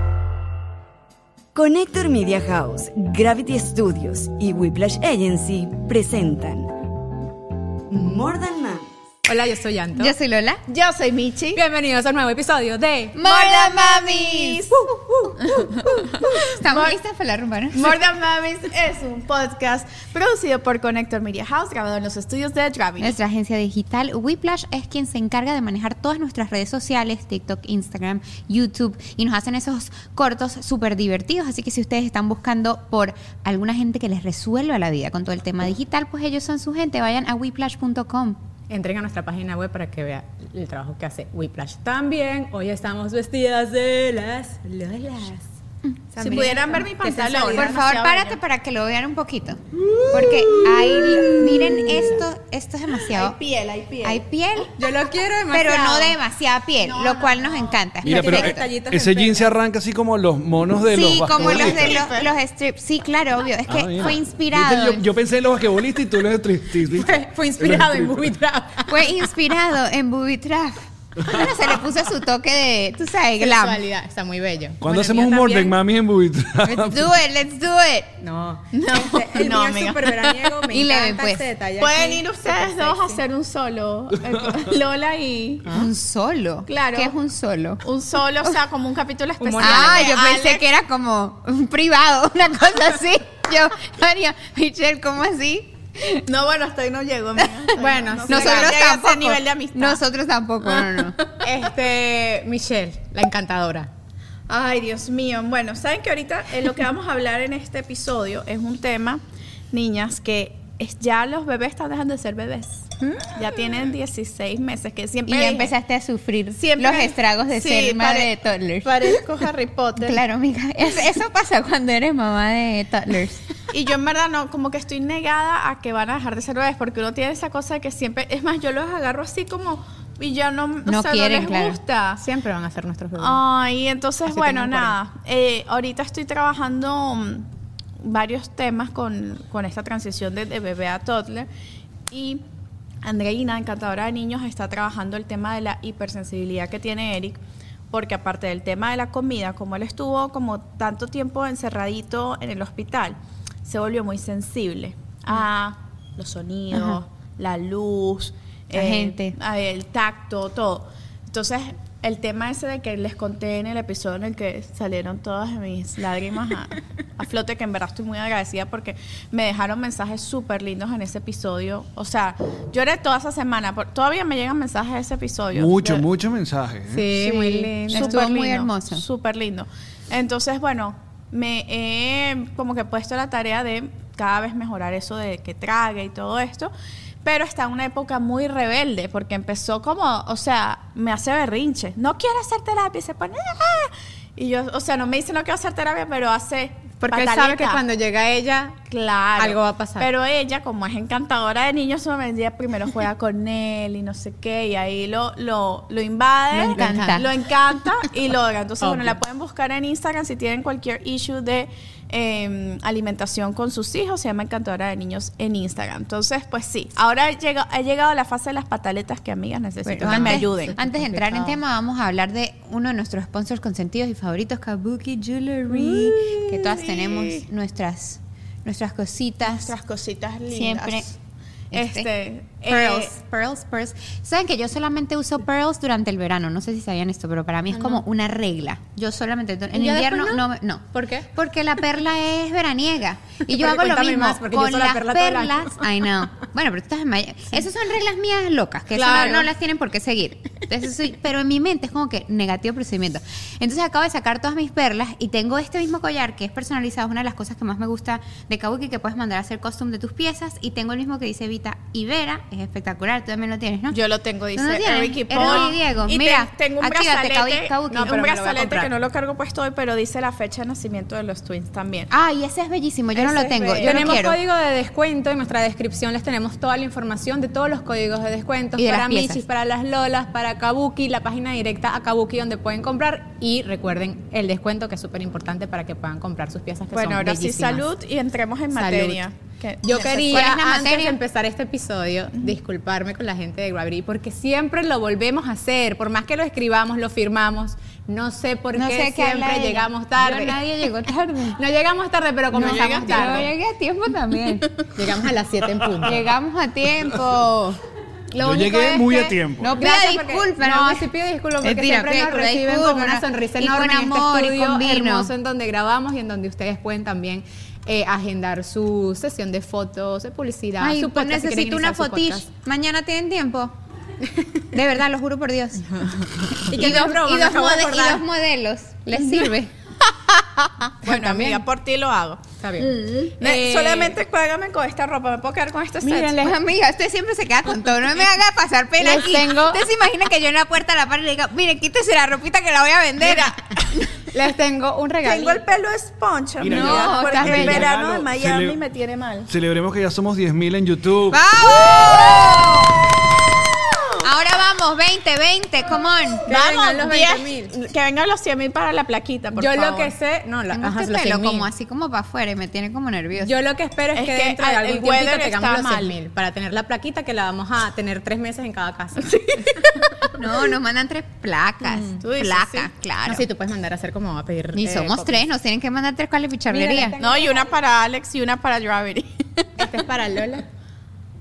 Connector Media House, Gravity Studios y Whiplash Agency presentan More Than Man. Hola, yo soy Anto. Yo soy Lola. Yo soy Michi. Bienvenidos a un nuevo episodio de ¡Morda Mamis! Uh, ¿Estamos listas para la rumba, no? More Than Mamis es un podcast producido por Connector Media House, grabado en los estudios de Gravity. Nuestra agencia digital Whiplash es quien se encarga de manejar todas nuestras redes sociales, TikTok, Instagram, YouTube, y nos hacen esos cortos súper divertidos. Así que si ustedes están buscando por alguna gente que les resuelva la vida con todo el tema digital, pues ellos son su gente. Vayan a whiplash.com. Entren a nuestra página web para que vea el trabajo que hace Whiplash. También hoy estamos vestidas de las Lolas. Si pudieran ver mi pantalla, Por ahora, favor, demasiado párate buena. para que lo vean un poquito. Porque ahí, miren esto, esto es demasiado. Hay piel, hay piel. Hay piel. Yo lo quiero Pero no demasiada piel, No, lo no, cual nos encanta. Perfecto. Mira, pero tiene eh, detallitos ese en jean se arranca así como los monos de los sí, como los de basquetbolistas. los, los strips. Sí, claro, obvio. Es que Ah, mira. fue inspirado. Viste, Yo, yo pensé en los basquetbolistas y tú en los stripteasistas. Fue inspirado en Movie Trap. Fue inspirado en Booby Trap. Bueno, se le puso su toque de, tú sabes, glam. Sexualidad, Está muy bello. Cuando Bueno, hacemos el un mío Morden también. Mami en Bubita? Let's do it, let's do it. No. No. el No, mío es amiga. súper veraniego. Me Y leve, encanta pues. ese detalle Pueden aquí, ir súper ustedes dos a sexy. hacer un solo. eh, Lola y Un solo. Claro. ¿Qué es un solo? un solo, o sea, como un capítulo especial. Ah, de yo pensé Alex. que era como un privado, una cosa así. Yo, María, Michelle, ¿cómo así? No, bueno, hasta ahí no llego, amiga. Hasta ahí Bueno, no, no nosotros llegué a Nosotros ese tampoco. nivel de amistad. Nosotros tampoco, no, no. Este, Michelle, la encantadora. Ay, Dios mío. Bueno, saben que ahorita eh, lo que vamos a hablar en este episodio es un tema, niñas, que es, ya los bebés están dejando de ser bebés. Ya tienen 16 meses, que Y siempre. ya dije- empezaste a sufrir siempre- los estragos de Sí, ser madre pare- de toddlers. Parezco Harry Potter. Claro, amiga. Es- eso pasa cuando eres mamá de toddlers. Y yo en verdad no, como que estoy negada a que van a dejar de ser bebés, porque uno tiene esa cosa de que siempre. Es más, yo los agarro así como. Y ya no, o No sea, quieren, no les claro. gusta. Ah, Siempre van a ser nuestros bebés. Ay, entonces, Así bueno, tengan nada. Eh, ahorita estoy trabajando mm, varios temas con, con esta transición de, de bebé a toddler. Y Andreina, encantadora de niños, está trabajando el tema de la hipersensibilidad que tiene Eric. Porque aparte del tema de la comida, como él estuvo como tanto tiempo encerradito en el hospital, se volvió muy sensible a los sonidos, Mm. Ajá. la luz, eh, La gente. a ver, el tacto, todo. Entonces, el tema ese de que les conté en el episodio en el que salieron todas mis lágrimas a, a flote, que en verdad estoy muy agradecida porque me dejaron mensajes súper lindos en ese episodio. O sea, lloré toda esa semana. por- todavía me llegan mensajes de ese episodio. Mucho, De- mucho mensaje. ¿eh? Sí, muy lindo. Estuvo Súper muy lindo, hermoso. Súper lindo. Entonces, bueno, me he como que puesto la tarea de cada vez mejorar eso de que trague y todo esto. Pero está en una época muy rebelde porque empezó como, o sea, me hace berrinche. No quiero hacer terapia. Y se pone. "Ah". Y yo, o sea, no me dice no quiero hacer terapia, pero hace. Porque él sabe que pataleta. cuando llega ella, Claro. Algo va a pasar. Pero ella, como es encantadora de niños, solamente ella primero juega con él y no sé qué, y ahí lo, lo, lo invade. Lo encanta. Lo encanta y logra. Entonces, bueno, Obvio. la pueden buscar en Instagram si tienen cualquier issue de eh, alimentación con sus hijos. Se llama encantadora de niños en Instagram. Entonces, pues sí. Ahora llega, he llegado a la fase de las pataletas que, amigas, necesito Bueno, que me antes- ayuden. Antes de entrar en complicado. tema, vamos a hablar de uno de nuestros sponsors consentidos y favoritos, Kabuki Jewelry, que todas sí. tenemos nuestras, nuestras cositas. Nuestras cositas lindas. Siempre. Este, eh, pearls, pearls, pearls. Saben que yo solamente uso pearls durante el verano. No sé si sabían esto, pero para mí es como una regla. Yo solamente en ¿Ya invierno después no? no, me- no. ¿Por qué? Porque la perla es veraniega. Y yo Pero hago lo cuéntame mismo más, porque yo con uso la las perla todo el año. perlas. Ay, no. Bueno, pero tú estás en Maya- Esas son reglas mías locas, que eso Claro. no, no las tienen por qué seguir. Entonces, soy- pero en mi mente es como que negativo procedimiento. Entonces acabo de sacar todas mis perlas y tengo este mismo collar que es personalizado, es una de las cosas que más me gusta de Kabuki, que puedes mandar a hacer custom de tus piezas. Y tengo el mismo que dice Vita Ibera, es espectacular, tú también lo tienes, ¿no? Yo lo tengo, dice ¿Tú no tienes? Ricky Paul. Erwin y Diego, Y mira, ten- tengo un actívate, brazalete, Kabuki, Kabuki. no, No, pero un me lo voy a brazalete comprar. que no lo cargo puesto hoy, pero dice la fecha de nacimiento de los twins también. Ay, Ah, ese es bellísimo, yo no Ese lo es tengo, bello. yo lo tenemos quiero. código de descuento en nuestra descripción les tenemos toda la información de todos los códigos de descuento Y de para las piezas. Michis, para las Lolas, para Kabuki, la página directa a Kabuki donde pueden comprar y recuerden el descuento que es súper importante para que puedan comprar sus piezas que bueno, son ahora sí, bellísimas. salud y entremos en Salud. materia. que Yo que- ¿Cuál quería, es la antes materia? de empezar este episodio, disculparme con la gente de Gravity, porque siempre lo volvemos a hacer. Por más que lo escribamos, lo firmamos, no sé por No qué sé qué habla siempre ella. llegamos tarde. Yo, nadie llegó tarde. No llegamos tarde, pero comenzamos llegaste, Yo tarde. llegué a tiempo también. Llegamos a las 7 en punto. Llegamos a tiempo. Yo único llegué es muy que- a tiempo. No pida Gracias porque- disculpas. No, sí pido disculpas porque Mentira, siempre pido nos disculpas, reciben con disculpas, una no. sonrisa Y enorme con amor, en y este estudio con vino. hermoso en donde grabamos y en donde ustedes pueden también eh, agendar su sesión de fotos, de publicidad, Ay, su pues podcast, si quieren necesito una iniciar su fotish. podcast. Mañana tienen tiempo. De verdad, lo juro por Dios. Y que no proban, y me dos acabo de mode- y acordar. dos modelos. ¿Les sirve? Bueno, También. amiga, por ti lo hago. Está bien. Mm. Ne- Eh, Solamente cuélgame con esta ropa, me puedo quedar con este set. Miren, les pues, amiga, usted siempre se queda con todo. No me haga pasar pena Les aquí. tengo- Usted se imagina que yo en la puerta de la pared le diga, mire, quítese la ropita que la voy a vender. les tengo un regalo. Tengo el pelo esponja, Mira, amiga, ya- porque estás el bella. verano de Regalo, Miami cele- me tiene mal. Celebremos que ya somos 10.000 en YouTube. ¡Vamos! Ahora vamos, 20, 20, come on. Que vengan los 10, Que vengan los 100 mil para la plaquita, por Yo favor. lo que sé, no, la, Tengo ajá, este los pelo 100.000. como así como para afuera y me tiene como nerviosa. Yo lo que espero es, Es que, que dentro de al- algún el tiempito weather tengamos está los mal. 100.000 para tener la plaquita que la vamos a tener tres meses en cada casa. No, nos mandan tres placas. Tú dices, Ah, placas, sí. claro. No, sí, tú puedes mandar a hacer como a pedir. Ni eh, somos copias. tres, nos tienen que mandar tres cuales Mira, bicharrería. les tengo- No, y una para Alex y una para Gravity. Este es para Lola.